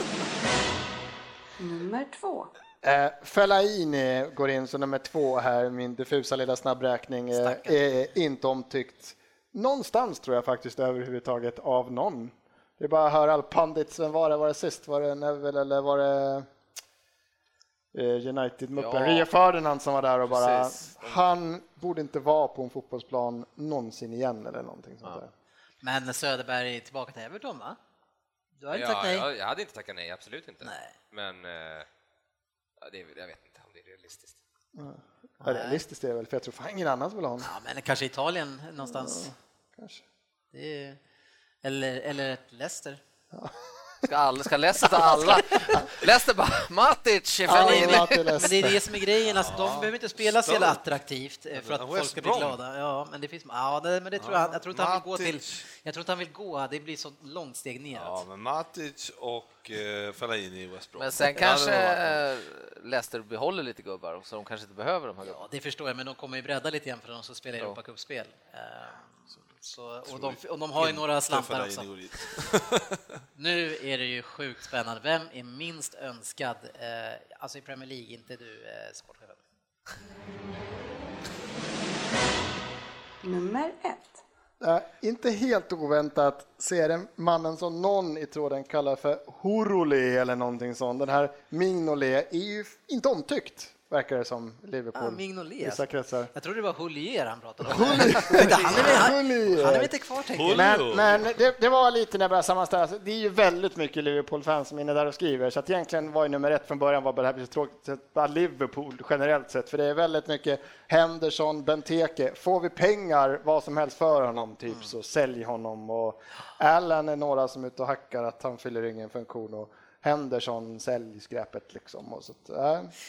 Nummer två. Eh, Fellaini går in som nummer två här, min diffusa lilla snabbräkning. Eh, är inte omtyckt någonstans tror jag faktiskt överhuvudtaget av någon. Det är bara att höra all pandits, vem var det, var det sist? Var det Neville eller var det eh, United-muppen? Ja. Rio Ferdinand som var där och bara, Precis. han borde inte vara på en fotbollsplan någonsin igen eller någonting sånt där. Men Söderberg är tillbaka till Everton, va? Du har inte sagt ja, nej? jag, jag hade inte tackat nej, absolut inte. Nej. Men eh, ja, det, är- jag vet inte om det är realistiskt. Ja, Realistiskt är det väl, för jag tror fan ingen annan som vill ha honom. Ja, men kanske Italien någonstans. Kanske. Det är... Eller, eller ett Leicester. Ska, alla, ska Leicester ta alla? Leicester bara Matic, Fellaini. Alla till Men det är Leicester. det som är grejen, alltså, de behöver inte spela så jävla attraktivt eh, för att Ja, folk West ska bli Brom. glada. Ja, men det finns, ja, det, men det tror jag, jag tror inte han vill gå till, Matic. jag tror inte han vill gå, det blir så långt steg Ja, neråt. men Matic och eh, Fellaini i West Brom. Men sen Det hade kanske nog varit något. eh, Leicester behåller lite gubbar så de kanske inte behöver de här gubbarna. Ja, det förstår jag, men de kommer ju bredda lite grann för de som spelar Europacupspel. Eh, Så, och, de, och de har ju några slantar Fellaini också. går dit. Nu är det ju sjukt spännande. Vem är minst önskad? Eh, alltså i Premier League, inte du eh, sportchefen. Nummer ett. Eh, inte helt oväntat ser den mannen som någon i tråden kallar för Horolé eller någonting sånt. Den här Mignolet är ju f- inte omtyckt, verkar det som, i Liverpool. Ah, Mignolet. Vissa kretsar. Jag trodde det var Hulier han pratade om. Jag tänkte, han, är väl- han, han är väl inte kvar tänkte jag. Men, men det, det var lite när jag började sammanställa, så det är ju väldigt mycket Liverpool-fans som är inne där och skriver, så att egentligen var ju nummer ett från början var bara det här blir så tråkigt, så att bara Liverpool generellt sett, för det är väldigt mycket Henderson, Benteke, får vi pengar, vad som helst för honom, typ så sälj honom och Allen är några som är ute och hackar att han fyller ingen funktion och Henderson, sälj skräpet liksom. Och så att, äh,